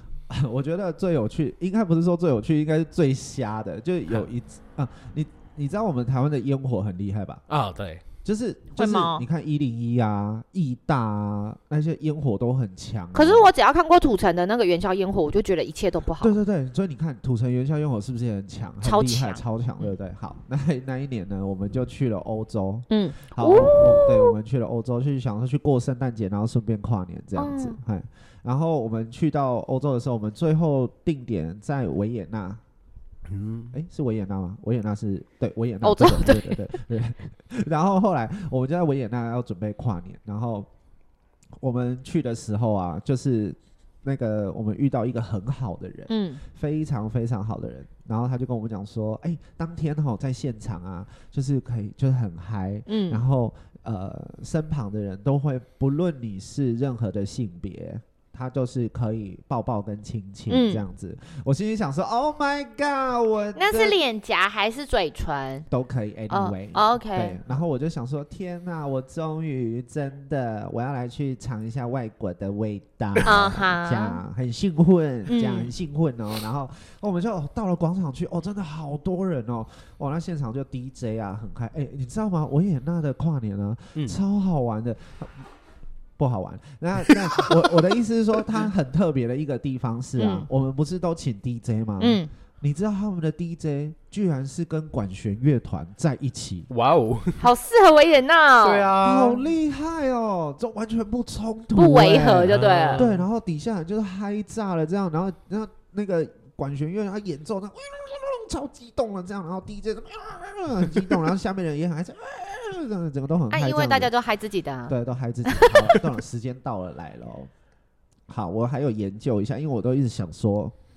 我觉得最有趣，应该不是说最有趣，应该是最瞎的。就有一 次啊，你你知道我们台湾的烟火很厉害吧？啊、对，就是会就是吗，你看一零一啊、义大啊，那些烟火都很强啊、可是我只要看过土城的那个元宵烟火，我就觉得一切都不好。对对对，所以你看土城元宵烟火是不是也很强？很超厉害强超强，对不对？好，那 那一年呢，我们就去了欧洲。嗯，好，哦我我对，我们去了欧洲，去想说去过圣诞节，然后顺便跨年这样嗯子。哎、然后我们去到欧洲的时候，我们最后定点在维也纳。嗯，哎，是维也纳吗？维也纳是对维也纳，欧洲对对对对对。 然后后来我们就在维也纳要准备跨年，然后我们去的时候啊，就是那个我们遇到一个很好的人，嗯，非常非常好的人，然后他就跟我们讲说，哎、当天哈、在现场啊，就是可以就是很嗨，嗯然后呃，身旁的人都会，不论你是任何的性别，他都是可以抱抱跟亲亲嗯这样子。我心里想说，Oh my god，我那的是脸颊还是嘴唇？都可以，anyway，、哦，OK 对，然后我就想说，天哪，我终于真的我要来去尝一下外国的味道，啊哈这样很兴奋，这样嗯很兴奋哦。然后我们就哦到了广场去，哦，真的好多人哦，哇，那现场就 DJ 啊，很开，哎，你知道吗？维也纳的跨年呢、嗯超好玩的。不好玩。那 那我我的意思是说，它很特别的一个地方是啊，嗯我们不是都请 DJ 吗？嗯，你知道他们的 DJ 居然是跟管弦乐团在一起，哇哦，好适合维也纳哦。对啊，好厉害哦！这完全不冲突、不违欸和就对了。对，然后底下人就是嗨炸了这样，然后然后那个管弦乐他演奏那超激动了这样，然后 DJ 怎么很激动，然后下面人也很嗨，这样子整个都很嗨啊，这样子。因为大家都嗨自己的啊。对，都还自己好， 到了时间到了，来喽。好，我还有研究一下，因为我都一直想说，